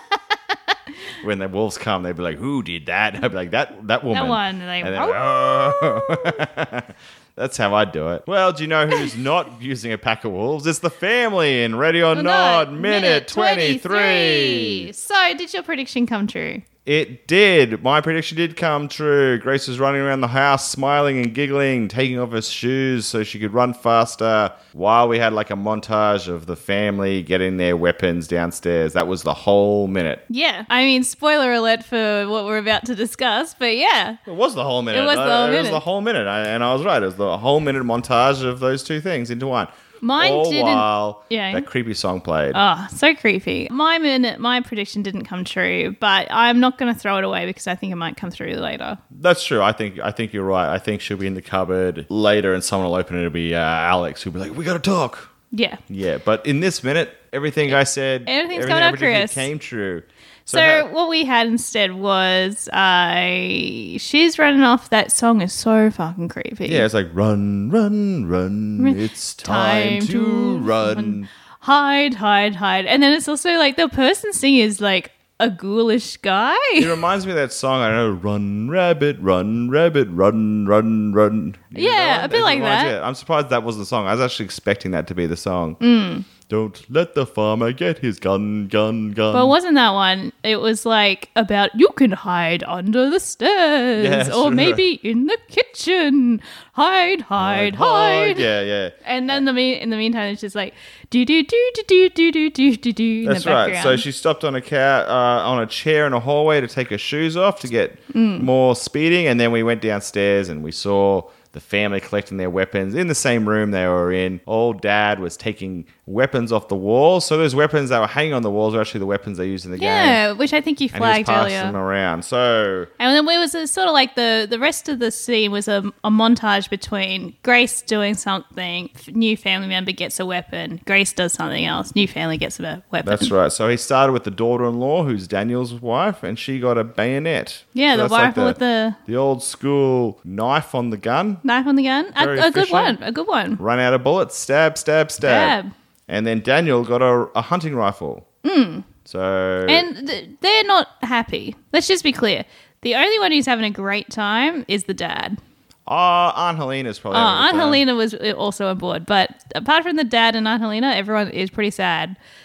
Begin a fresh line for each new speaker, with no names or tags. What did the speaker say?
when the wolves come, they'd be like, "Who did that?" I'd be like, "That that woman."
That one. and they-
And then, "Oh." That's how I do it. Well, do you know who's not using a pack of wolves? It's the family in Ready or
Oh, no,
Not, minute, 23.
So, did your prediction come true?
It did. My prediction did come true. Grace was running around the house, smiling and giggling, taking off her shoes so she could run faster while we had like a montage of the family getting their weapons downstairs. That was the whole minute.
Yeah. I mean, spoiler alert for what we're about to discuss, but yeah.
It was the whole minute.
was the whole
I- it was
minute.
the whole minute. I, and I was right. It was the whole minute montage of those two things into one.
Mine
All
didn't-
while
Yeah.
that creepy song played.
Oh, so creepy. My minute, my prediction didn't come true, but I'm not going to throw it away because I think it might come through later.
That's true. I think I think you're right. I think she'll be in the cupboard later, and someone will open it. It'll be uh, Alex. Who'll be like, "We gotta talk."
Yeah.
Yeah, but in this minute, everything I said,
Everything's
everything
going
I
up,
predicted
Chris.
Came true.
So,
her-
what we had instead was uh, she's running off. That song is so fucking creepy.
yeah, it's like run, run, run. It's
Time
time, to,
to
run.
Hide, hide, hide. And then it's also like the person singing is like a ghoulish guy.
It reminds me of that song. I don't know, run, rabbit, run, rabbit, run, run, run. You know
Yeah,
that
a
one?
bit
It
like
reminds me
that.
of- I'm surprised that wasn't the song. I was actually expecting that to be the song.
Hmm.
Don't let the farmer get his gun, gun, gun.
But it wasn't that one. It was like about you can hide under the stairs
Yes,
or
right.
maybe in the kitchen. Hide, hide, hide.
Yeah, yeah.
And then the me- in the meantime, it's just like do do do do do do do do do do in the
That's right.
background.
So she stopped on a car, uh, on a chair in a hallway to take her shoes off to get more speeding, and then we went downstairs and we saw the family collecting their weapons in the same room they were in. Old Dad was taking weapons off the walls, so those weapons that were hanging on the walls were actually the weapons they used in the game,
yeah, which I think you
and he was
flagged
passing
earlier.
them around. So
And then we was a, sort of like the the rest of the scene was a, a montage between Grace doing something, f- new family member gets a weapon, Grace does something else, new family gets a weapon.
That's right. So he started with the daughter-in-law, who's Daniel's wife, and she got a bayonet.
Yeah,
So
the
that's like
wife with the
the old school knife on the gun.
knife on the gun.
Very
A, a good
efficient.
one. A good one.
Run out of bullets. Stab, stab, stab.
Stab.
And then Daniel got a, a hunting rifle. Mm. So
Hmm. And th- they're not happy. Let's just be clear. The only one who's having a great time is the dad.
oh, Aunt Helena's probably.
Oh,
having a
Aunt
good time.
Helena was uh, also aboard, but apart from the dad and Aunt Helena, everyone is pretty sad.